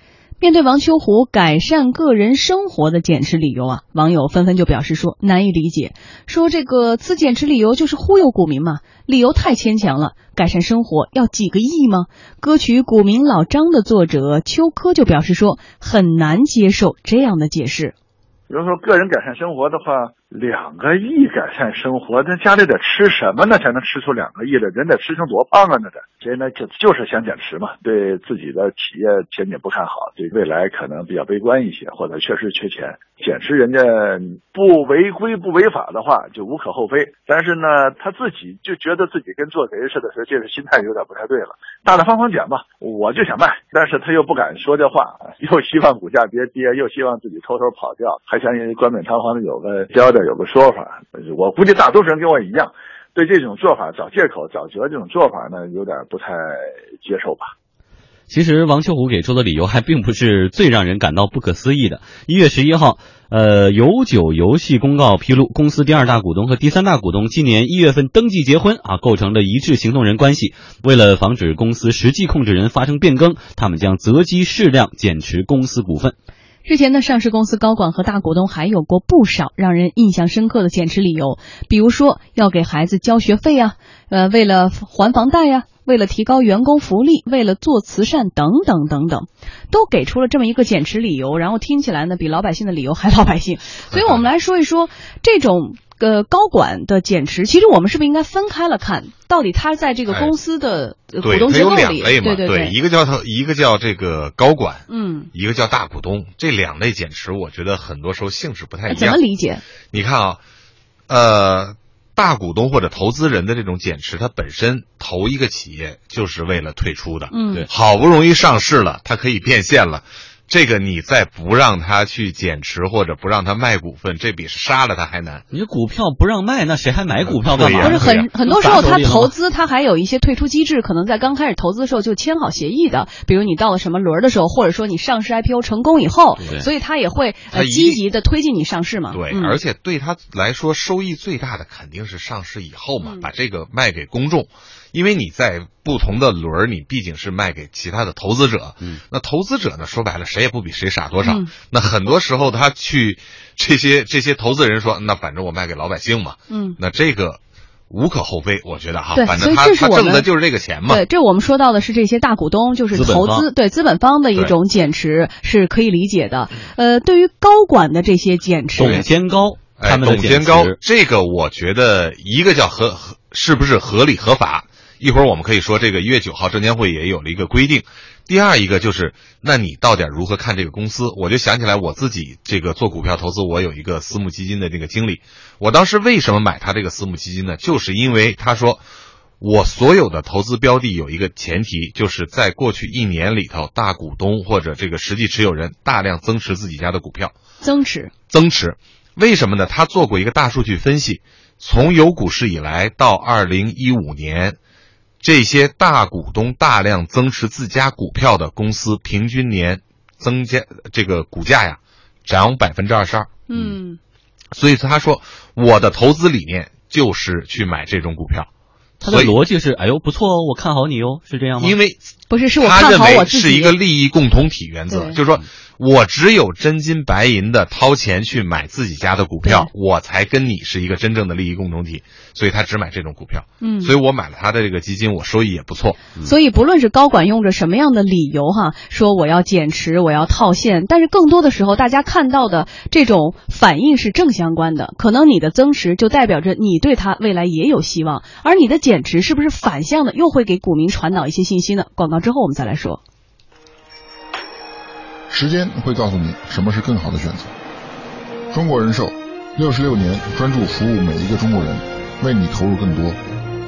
面对王秋虎改善个人生活的减持理由啊，网友纷纷就表示说难以理解，说这个此减持理由就是忽悠股民嘛，理由太牵强了。改善生活要几个亿吗？歌曲《股民老张》的作者邱科就表示说很难接受这样的解释。比如说个人改善生活的话。两个亿改善生活，那家里得吃什么呢？才能吃出两个亿来？人得吃成多胖啊？那得，所以呢，就就是想减持嘛。对自己的企业前景不看好，对未来可能比较悲观一些，或者确实缺钱，减持人家不违规不违法的话，就无可厚非。但是呢，他自己就觉得自己跟做贼似的，这是心态有点不太对了。大大方方减吧，我就想卖，但是他又不敢说这话，又希望股价别跌，又希望自己偷偷跑掉，还想冠冕堂皇的有个交。有个说法，我估计大多数人跟我一样，对这种做法找借口、找辙这种做法呢，有点不太接受吧。其实王秋虎给出的理由还并不是最让人感到不可思议的。一月十一号，呃，有酒游戏公告披露，公司第二大股东和第三大股东今年一月份登记结婚啊，构成了一致行动人关系。为了防止公司实际控制人发生变更，他们将择机适量减持公司股份。之前的上市公司高管和大股东还有过不少让人印象深刻的减持理由，比如说要给孩子交学费啊，呃，为了还房贷呀，为了提高员工福利，为了做慈善等等等等，都给出了这么一个减持理由，然后听起来呢比老百姓的理由还老百姓。所以我们来说一说这种。呃高管的减持，其实我们是不是应该分开了看？到底他在这个公司的股东结构里，对对对，一个叫他，一个叫这个高管，嗯，一个叫大股东，这两类减持，我觉得很多时候性质不太一样。怎么理解？你看啊，呃，大股东或者投资人的这种减持，它本身投一个企业就是为了退出的，嗯，对，好不容易上市了，它可以变现了。这个你再不让他去减持或者不让他卖股份，这比杀了他还难。你股票不让卖，那谁还买股票干嘛？不是很很多时候他投资，他还有一些退出机制，可能在刚开始投资的时候就签好协议的。比如你到了什么轮的时候，或者说你上市 IPO 成功以后，所以他也会积极的推进你上市嘛。对，而且对他来说收益最大的肯定是上市以后嘛，把这个卖给公众。因为你在不同的轮儿，你毕竟是卖给其他的投资者。嗯，那投资者呢，说白了，谁也不比谁傻多少。那很多时候，他去这些这些投资人说，那反正我卖给老百姓嘛。嗯，那这个无可厚非，我觉得哈。对，反正他他挣的就是这个钱嘛。对，这我们说到的是这些大股东，就是投资对资本方的一种减持是可以理解的。呃，对于高管的这些减持，董监高，他们董监高，这个我觉得一个叫合合，是不是合理合法？一会儿我们可以说，这个一月九号证监会也有了一个规定。第二一个就是，那你到底如何看这个公司？我就想起来我自己这个做股票投资，我有一个私募基金的这个经理。我当时为什么买他这个私募基金呢？就是因为他说，我所有的投资标的有一个前提，就是在过去一年里头，大股东或者这个实际持有人大量增持自己家的股票。增持，增持，为什么呢？他做过一个大数据分析，从有股市以来到二零一五年。这些大股东大量增持自家股票的公司，平均年增加这个股价呀，涨百分之二十二。嗯，所以他说，我的投资理念就是去买这种股票。他的逻辑是，哎呦，不错哦，我看好你哦，是这样吗？因为不是，是我看好我自己。是一个利益共同体原则，就是说。我只有真金白银的掏钱去买自己家的股票，我才跟你是一个真正的利益共同体。所以他只买这种股票，嗯，所以我买了他的这个基金，我收益也不错。所以不论是高管用着什么样的理由哈，说我要减持，我要套现，但是更多的时候，大家看到的这种反应是正相关的。可能你的增持就代表着你对他未来也有希望，而你的减持是不是反向的，又会给股民传导一些信息呢？广告之后我们再来说。时间会告诉你什么是更好的选择。中国人寿六十六年专注服务每一个中国人，为你投入更多。